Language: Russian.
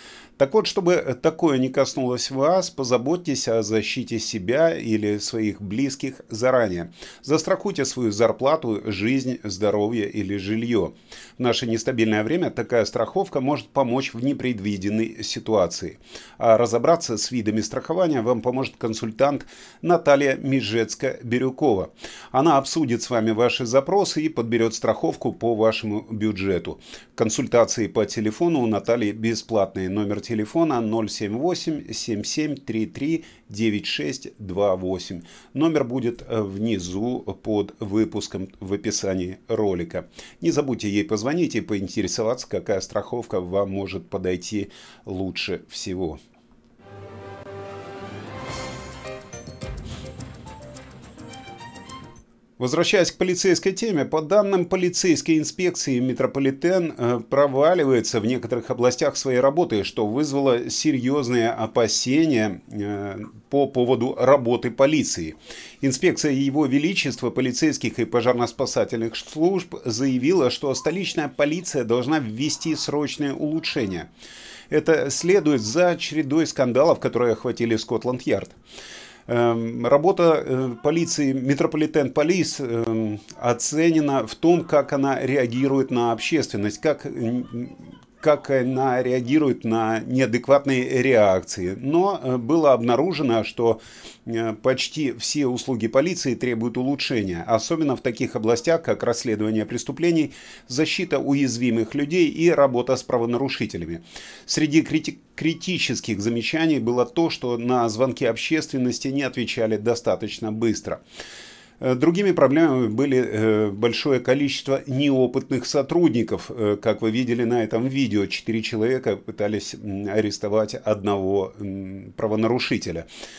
Так вот, чтобы такое не коснулось вас, позаботьтесь о защите себя или своих близких заранее. Застрахуйте свою зарплату, жизнь, здоровье или жилье. В наше нестабильное время такая страховка может помочь в непредвиденной ситуации. А разобраться с видами страхования вам поможет консультант Наталья Межецка-Бирюкова. Она обсудит с вами ваши запросы и подберет страховку по вашему бюджету. Консультации по телефону у Натальи бесплатные. Номер телефона телефона 078 7733 9628. Номер будет э, внизу под выпуском в описании ролика. Не забудьте ей позвонить и поинтересоваться, какая страховка вам может подойти лучше всего. Возвращаясь к полицейской теме, по данным полицейской инспекции, метрополитен э, проваливается в некоторых областях своей работы, что вызвало серьезные опасения э, по поводу работы полиции. Инспекция Его Величества полицейских и пожарно-спасательных служб заявила, что столичная полиция должна ввести срочные улучшения. Это следует за чередой скандалов, которые охватили Скотланд-Ярд. Эм, работа э, полиции Метрополитен Полис эм, оценена в том, как она реагирует на общественность, как как она реагирует на неадекватные реакции. Но э, было обнаружено, что э, почти все услуги полиции требуют улучшения, особенно в таких областях, как расследование преступлений, защита уязвимых людей и работа с правонарушителями. Среди крити критических замечаний было то, что на звонки общественности не отвечали достаточно быстро. Э, другими проблемами были э, большое количество неопытных сотрудников. Э, как вы видели на этом видео, четыре человека пытались арестовать одного правонарушителя.